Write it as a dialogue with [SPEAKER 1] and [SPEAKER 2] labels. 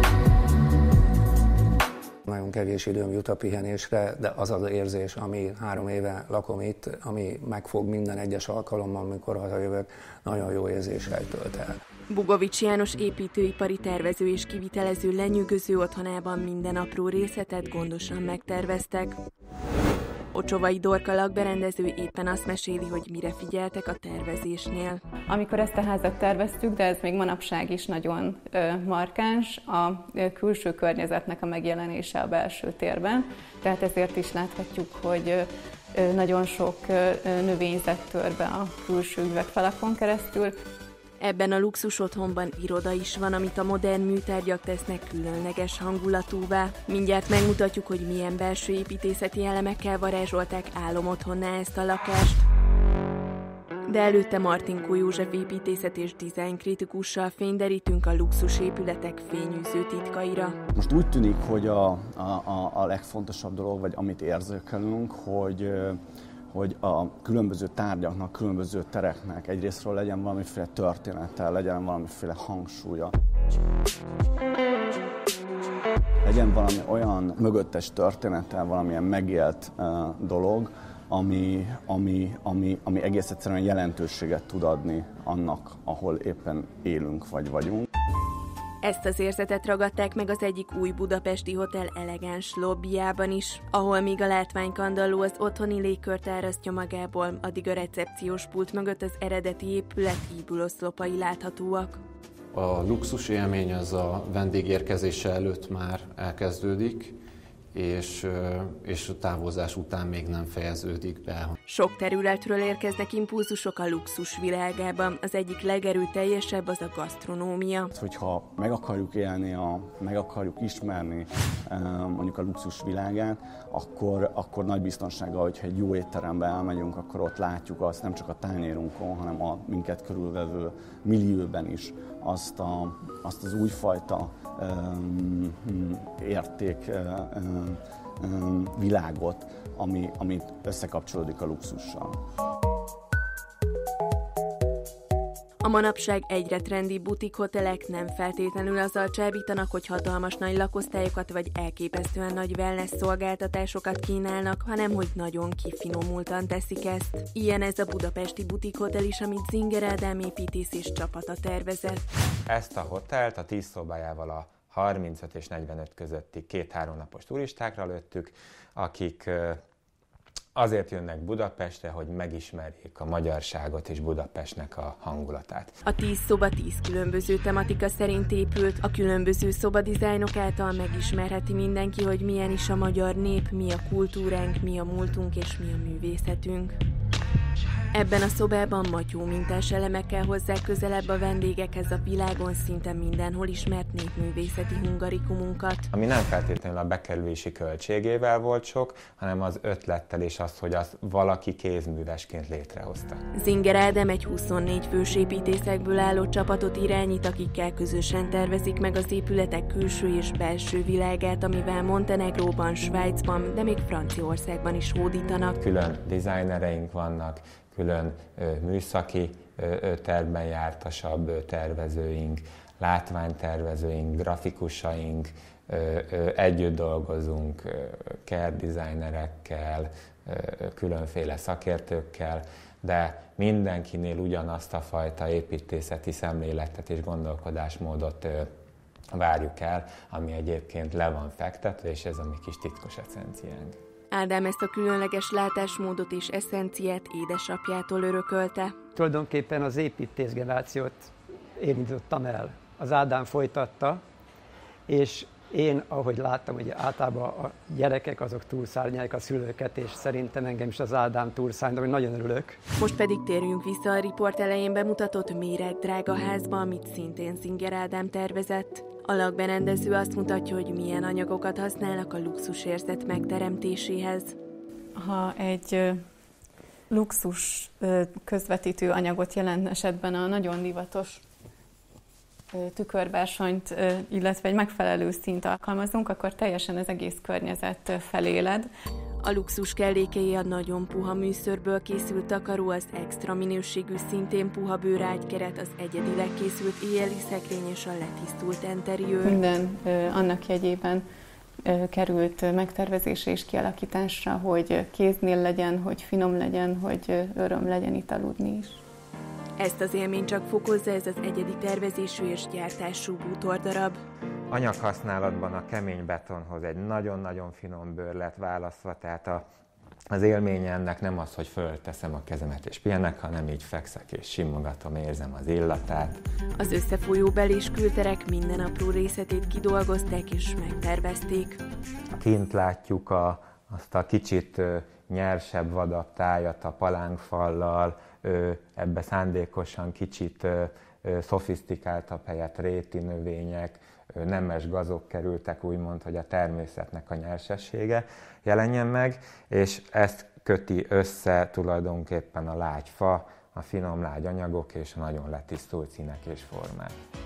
[SPEAKER 1] Nagyon kevés időm jut a pihenésre, de az az érzés, ami három éve lakom itt, ami megfog minden egyes alkalommal, amikor hazajövök, nagyon jó érzéssel tölt el.
[SPEAKER 2] Bugovics János építőipari tervező és kivitelező lenyűgöző otthonában minden apró részletet gondosan megterveztek. Ocsovai Dorka lakberendező éppen azt meséli, hogy mire figyeltek a tervezésnél.
[SPEAKER 3] Amikor ezt a házat terveztük, de ez még manapság is nagyon markáns, a külső környezetnek a megjelenése a belső térben. Tehát ezért is láthatjuk, hogy nagyon sok növényzet tör be a külső üvegfalakon keresztül,
[SPEAKER 2] Ebben a luxus otthonban iroda is van, amit a modern műtárgyak tesznek különleges hangulatúvá. Mindjárt megmutatjuk, hogy milyen belső építészeti elemekkel varázsolták otthonná ezt a lakást. De előtte Martinkó József építészet és dizájn kritikussal fényderítünk a luxus épületek fényűző titkaira.
[SPEAKER 4] Most úgy tűnik, hogy a, a, a legfontosabb dolog, vagy amit érzékelünk, hogy hogy a különböző tárgyaknak, különböző tereknek egyrésztről legyen valamiféle története, legyen valamiféle hangsúlya. Legyen valami olyan mögöttes története, valamilyen megélt uh, dolog, ami, ami, ami, ami egész egyszerűen jelentőséget tud adni annak, ahol éppen élünk vagy vagyunk.
[SPEAKER 2] Ezt az érzetet ragadták meg az egyik új budapesti hotel elegáns lobbyjában is, ahol míg a látványkandalló az otthoni légkört árasztja magából, addig a recepciós pult mögött az eredeti épület íbuloszlopai láthatóak.
[SPEAKER 5] A luxus élmény az a vendégérkezése előtt már elkezdődik, és, és a távozás után még nem fejeződik be.
[SPEAKER 2] Sok területről érkeznek impulzusok a luxus világában. Az egyik legerőteljesebb az a gasztronómia.
[SPEAKER 4] Hogyha meg akarjuk élni, a, meg akarjuk ismerni mondjuk a luxus világát, akkor, akkor nagy biztonsága, hogyha egy jó étterembe elmegyünk, akkor ott látjuk azt nem csak a tányérunkon, hanem a minket körülvevő millióben is azt, a, azt az újfajta um, érték um, um, világot, ami, amit összekapcsolódik a luxussal.
[SPEAKER 2] A manapság egyre trendi butik hotelek nem feltétlenül azzal csábítanak, hogy hatalmas nagy lakosztályokat vagy elképesztően nagy wellness szolgáltatásokat kínálnak, hanem hogy nagyon kifinomultan teszik ezt. Ilyen ez a budapesti butik hotel is, amit Zinger Ádám építész és csapata tervezett.
[SPEAKER 6] Ezt a hotelt a 10 szobájával a 35 és 45 közötti két-három napos turistákra lőttük, akik azért jönnek Budapestre, hogy megismerjék a magyarságot és Budapestnek a hangulatát.
[SPEAKER 2] A tíz szoba tíz különböző tematika szerint épült, a különböző szobadizájnok által megismerheti mindenki, hogy milyen is a magyar nép, mi a kultúránk, mi a múltunk és mi a művészetünk. Ebben a szobában matyó mintás elemekkel hozzák közelebb a vendégekhez a világon szinte mindenhol ismert népművészeti hungarikumunkat.
[SPEAKER 6] Ami nem feltétlenül a bekerülési költségével volt sok, hanem az ötlettel és az, hogy azt valaki kézművesként létrehozta.
[SPEAKER 2] Zinger Ádám egy 24 fős építészekből álló csapatot irányít, akikkel közösen tervezik meg az épületek külső és belső világát, amivel Montenegróban, Svájcban, de még Franciaországban is hódítanak.
[SPEAKER 6] Külön designereink vannak, külön műszaki tervben jártasabb tervezőink, látványtervezőink, grafikusaink, együtt dolgozunk kertdesignerekkel, különféle szakértőkkel, de mindenkinél ugyanazt a fajta építészeti szemléletet és gondolkodásmódot várjuk el, ami egyébként le van fektetve, és ez a mi kis titkos eszenciánk.
[SPEAKER 2] Ádám ezt a különleges látásmódot és eszenciát édesapjától örökölte.
[SPEAKER 7] Tulajdonképpen az építész generációt én indítottam el. Az Ádám folytatta, és én, ahogy láttam, hogy általában a gyerekek azok túlszárnyalják a szülőket, és szerintem engem is az Ádám túlszárnyal, hogy nagyon örülök.
[SPEAKER 2] Most pedig térjünk vissza a riport elején bemutatott méreg drága házba, amit szintén Zinger Ádám tervezett. A lakberendező azt mutatja, hogy milyen anyagokat használnak a luxusérzet megteremtéséhez.
[SPEAKER 3] Ha egy luxus közvetítő anyagot jelent esetben a nagyon divatos tükörversonyt, illetve egy megfelelő szint alkalmazunk, akkor teljesen az egész környezet feléled.
[SPEAKER 2] A luxus kellékei a nagyon puha műszörből készült takaró, az extra minőségű szintén puha bőrágykeret, az egyedileg készült éjjeli szekrény és a letisztult enteriőr.
[SPEAKER 3] Minden annak jegyében került megtervezésre és kialakításra, hogy kéznél legyen, hogy finom legyen, hogy öröm legyen itt aludni is.
[SPEAKER 2] Ezt az élményt csak fokozza ez az egyedi tervezésű és gyártású bútordarab.
[SPEAKER 6] Anyaghasználatban a kemény betonhoz egy nagyon-nagyon finom bőr lett választva, tehát a, az élmény ennek nem az, hogy fölteszem a kezemet és pihenek, hanem így fekszek és simogatom, érzem az illatát.
[SPEAKER 2] Az összefolyó bel- és külterek minden apró részletét kidolgozták és megtervezték.
[SPEAKER 6] Kint látjuk a, azt a kicsit nyersebb, vadabb tájat a palánkfallal, ebbe szándékosan kicsit szofisztikáltabb helyet réti növények, nemes gazok kerültek, úgymond, hogy a természetnek a nyersessége jelenjen meg, és ezt köti össze tulajdonképpen a lágyfa, a finom lágy anyagok és a nagyon letisztult színek és formák.